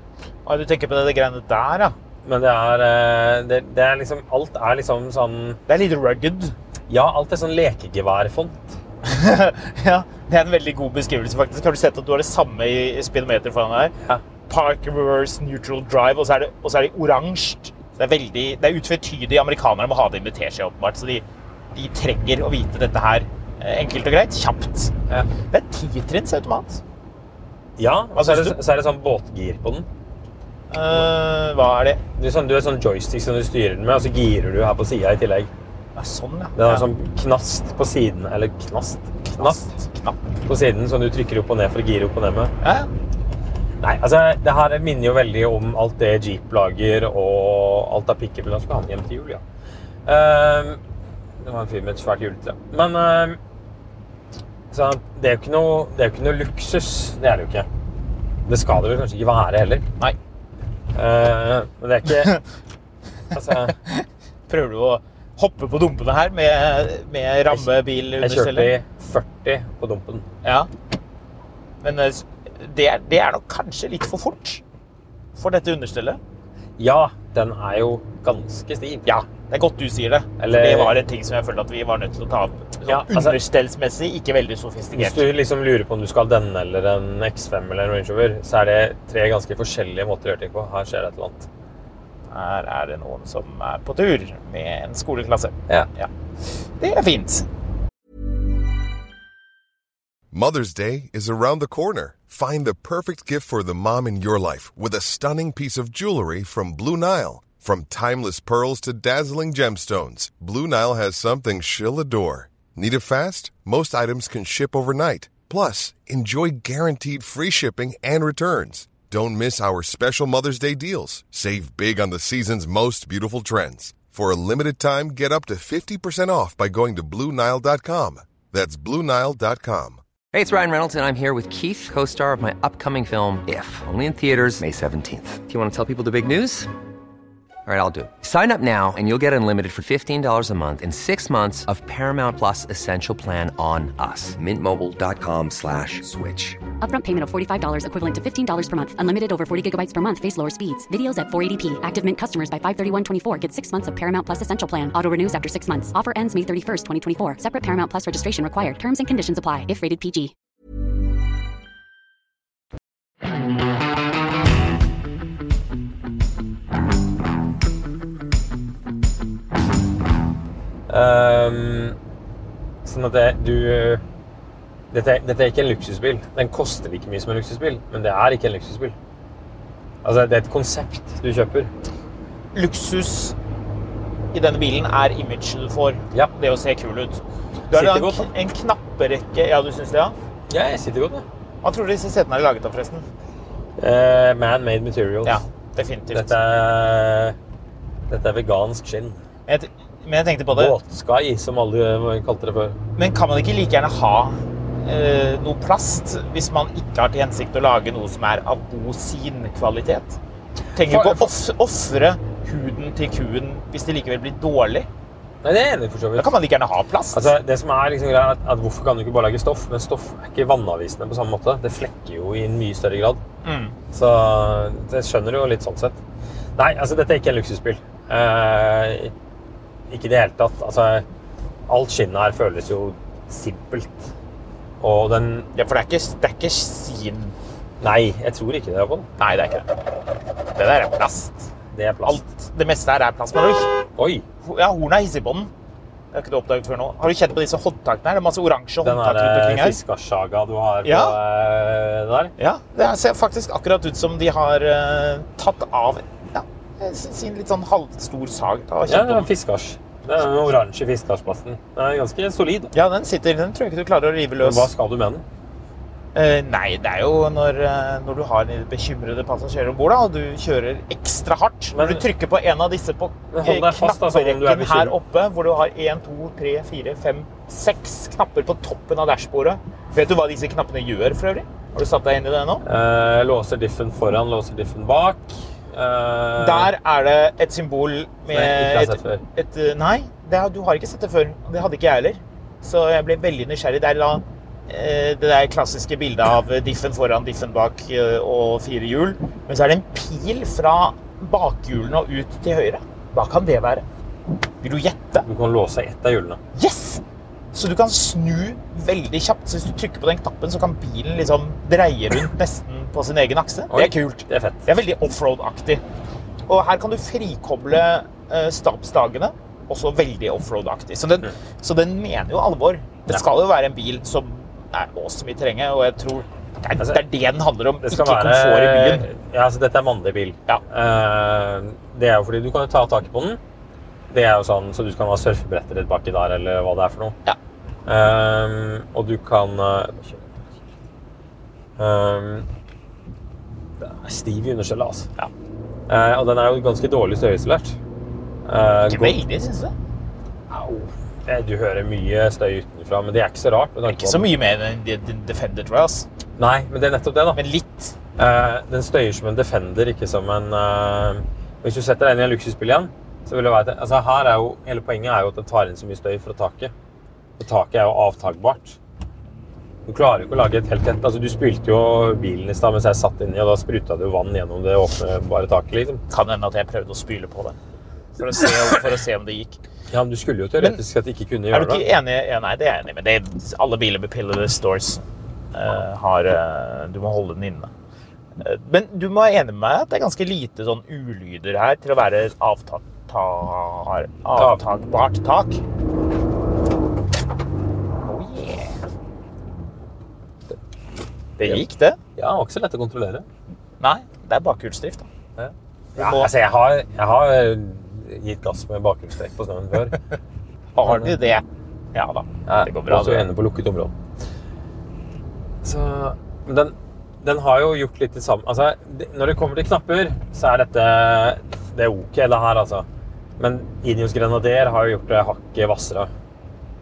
Ah, du tenker på det, det greiene der, ja. men det er, eh, det, det er liksom, alt er liksom sånn, Det er litt rugged. ja, alt er sånn lekegeværfont. ja, det er en veldig god beskrivelse, faktisk. Har du sett at du har det samme i speedometer foran deg? Ja. Park reverse neutral drive, og så er det, og så er det oransje. Det er veldig, det er utvetydig. Amerikanere må ha det i teskje, åpenbart. Så de, de trenger å vite dette her eh, enkelt og greit, kjapt. Ja. Det er titrinns automat. Ja, og så er, synes det, så er det sånn båtgir på den. Eh, hva er det? Du er, sånn, du er sånn joystick som du styrer den med, og så girer du her på siden i tillegg. Ja, sånn, ja. Det er ja. sånn knast på siden, eller knast, knast Knapp. på siden som du trykker opp og ned for å gire opp og ned med. Ja, ja. Nei, altså, det her minner jo veldig om alt det Jeep lager og alt av pickup han skulle ha med hjem til jul, ja. Ehm, det var en fyr med et svært juletre. Men ehm, så det er jo ikke noe, det er jo ikke noe luksus, det er det jo ikke. Det skal det vel kanskje ikke være heller. Nei. Ehm, men det er ikke Altså, Prøver du å hoppe på dumpene her med, med rammebil jeg kjørte i 40 på dumpen. Ja. Men eh, s- det er, det er nok kanskje litt for fort for dette understellet. Ja, den er jo ganske stiv. Ja, det er godt du sier det. Eller- For det var en ting som jeg følte at vi var nødt til å ta opp. Sånn Ja, altså- understellsmessig, ikke veldig Hvis sofistikert. du liksom lurer på om du skal ha denne eller en X5 eller en Range Rover, så er det tre ganske forskjellige måter å gjøre ting på. Her skjer det et eller annet. Her er det noen som er på tur med en skoleklasse. Ja. Ja. Det er fint. Mother's Day is around the corner. Find the perfect gift for the mom in your life with a stunning piece of jewelry from Blue Nile. From timeless pearls to dazzling gemstones, Blue Nile has something she'll adore. Need it fast? Most items can ship overnight. Plus, enjoy guaranteed free shipping and returns. Don't miss our special Mother's Day deals. Save big on the season's most beautiful trends. For a limited time, get up to 50% off by going to BlueNile.com. That's BlueNile.com. Hey, it's Ryan Reynolds, and I'm here with Keith, co star of my upcoming film, If, only in theaters, May 17th. Do you want to tell people the big news? All right, I'll do. it. Sign up now and you'll get unlimited for $15 a month in six months of Paramount Plus Essential Plan on us. Mintmobile.com slash switch. Upfront payment of $45 equivalent to $15 per month. Unlimited over 40 gigabytes per month. Face lower speeds. Videos at 480p. Active Mint customers by 531.24 get six months of Paramount Plus Essential Plan. Auto renews after six months. Offer ends May 31st, 2024. Separate Paramount Plus registration required. Terms and conditions apply if rated PG. Ehm, sånn at det, du dette, er- dette er ikke en luksusbil. Den koster like mye som en luksusbil, men det er ikke en luksusbil. Altså, det er et konsept du kjøper. Luksus i denne bilen er imaget du får. Ja. Det å se kul ut. Du Sitter har en, godt, da. kn- en knapperekke Ja, du syns det, ja? Ja, jeg sitter godt, da. Hva tror du disse setene er laget av, forresten? Eh, Man-made materials. Ja, definitivt. Dette er, dette er vegansk skinn. Jeg t- Men jeg tenkte på det. Båtskai, som alle kalte det før. Men kan man ikke like gjerne ha eh, noe plast hvis man ikke har til hensikt å lage noe som er av god sin kvalitet? Trenger du For- ikke å off- ofre huden til kuen hvis det likevel blir dårlig? Nei, det er jeg enig i, for så vidt. Da kan man like gjerne ha plast. Altså, det som er liksom greia er at, at Hvorfor kan du ikke bare lage stoff? Men stoff er ikke vannavvisende på samme måte. Det flekker jo i en mye større grad. Så det skjønner du jo litt sånn sett. Nei, altså, dette er ikke en luksusbil. Eh, ikke i det hele tatt. Altså, alt skinnet her føles jo simpelt. Og den ja, for det er ikke, det er ikke sin Nei, jeg tror ikke det er på den. Nei, det er ikke det. Det der er plast. Det er plast. Alt, det meste her er plast. Men har du, Oi! ho- ja, hornet er hissig på den. Det har ikke du oppdaget før nå. Har du kjent på disse håndtakene her? Det er masse oransje Den eh, håndtak rundt omkring der her. fiskasjaga du har på eh, der. Ja, det er- ser faktisk akkurat ut som de har eh, tatt av ja, s- sin litt sånn halvstor sag. Da, Ja, ja, det er fiskasj. Det er den oransje fiskasjplasten. Den er ganske solid. ja, den sitter. Den tror jeg ikke du klarer å rive Men løs. hva skal du med den? Eh, Nei, det er jo når, eh, når du har de bekymrede passasjerer om bord, da, og du kjører ekstra hardt. Når Men- du trykker på en av disse på Men eh, hold deg fast, da, sånn om du er knapperekken her bekymret. oppe, hvor du har 1, 2, 3, 4, 5, 6 knapper på toppen av dashbordet. Vet du hva disse knappene gjør, for øvrig? Har du satt deg inn i det nå? Eh, låser diffen foran, låser diffen bak. Eh, Der er det et symbol med Som jeg ikke har sett et, et, eh, Nei, det, har- du har ikke sett det før. og Det hadde ikke jeg heller. Så jeg ble veldig nysgjerrig. Det er da eh, det der klassiske bildet av diffen foran, diffen bak eh, og fire hjul. Men så er det en pil fra bakhjulene og ut til høyre. Hva kan det være? Vil du gjette? Du kan låse ett av hjulene. Yes! Så du kan snu veldig kjapt. Så hvis du trykker på den knappen, så kan bilen liksom dreie rundt nesten på sin egen akse. Det Oi, er kult. Det er fett. Det er veldig offroad-aktig. Og her kan du frikoble eh, stabsdagene, også veldig offroad-aktig. Så, den- så den mener jo alvor. Mm. Ja. Det skal jo være en bil som er awesome i terrenget, og jeg tror det er, Altså, det er det den handler om, Det ikke skal komfort i byen. være Ja, altså dette er mandig bil. Ja. Eh, det er jo fordi du kan jo ta tak på den. Det er jo sånn, Så du kan ha surfebrettet ditt baki der, eller hva det er for noe. Ja. Eh, og du kan eh, eh, Det er stiv i understellet, altså. Ja. Eh, og den er jo ganske dårlig støyisolert. Eh, Ikke godt- veldig, syns du? Au. Eh, Du hører mye støy utenfra, men det er ikke så rart. med tanke Ikke så på at- mye mer enn en- en Defender, tror jeg. ass. Nei, men det er nettopp det, da. Men litt. Eh, den støyer som en Defender, ikke som en eh, Hvis du setter deg inn i en luksusbil igjen, så vil du være til altså, her er jo, Hele poenget er jo at den tar inn så mye støy fra taket. Og taket er jo avtakbart. Du klarer jo ikke å lage et helt tett Altså, du spilte jo bilen i stad mens jeg satt inni, og da spruta det jo vann gjennom det åpne bare taket, liksom. Kan hende at jeg prøvde å spyle på det. For å, se, for å se om det gikk. Ja, men du skulle jo teoretisk sett ikke kunne Er gjøre du det. ikke enig? Ja, nei, det er jeg enig i. Men det er- alle biler med pillede stores eh, har eh, Du må holde den inne. Eh, men du må være enig med meg at det er ganske lite sånn ulyder her til å være et avtak, ta, avtakbart tak. Oh yeah. Det gikk, det. Ja, det var ikke så lett å kontrollere. Nei, det er bakhjulsdrift. da. Ja. Du må- altså, jeg har, jeg har gitt gass med bakgrunnstrekk på snøen før. Har du det? Ja da. Det går bra. Også det. gjerne på lukket område. Så, men den, den har jo gjort litt det samme. Altså, det- når det kommer til knapper, så er dette Det er ok, det her, altså. Men Ineos Grenadier har jo gjort det hakket hvassere.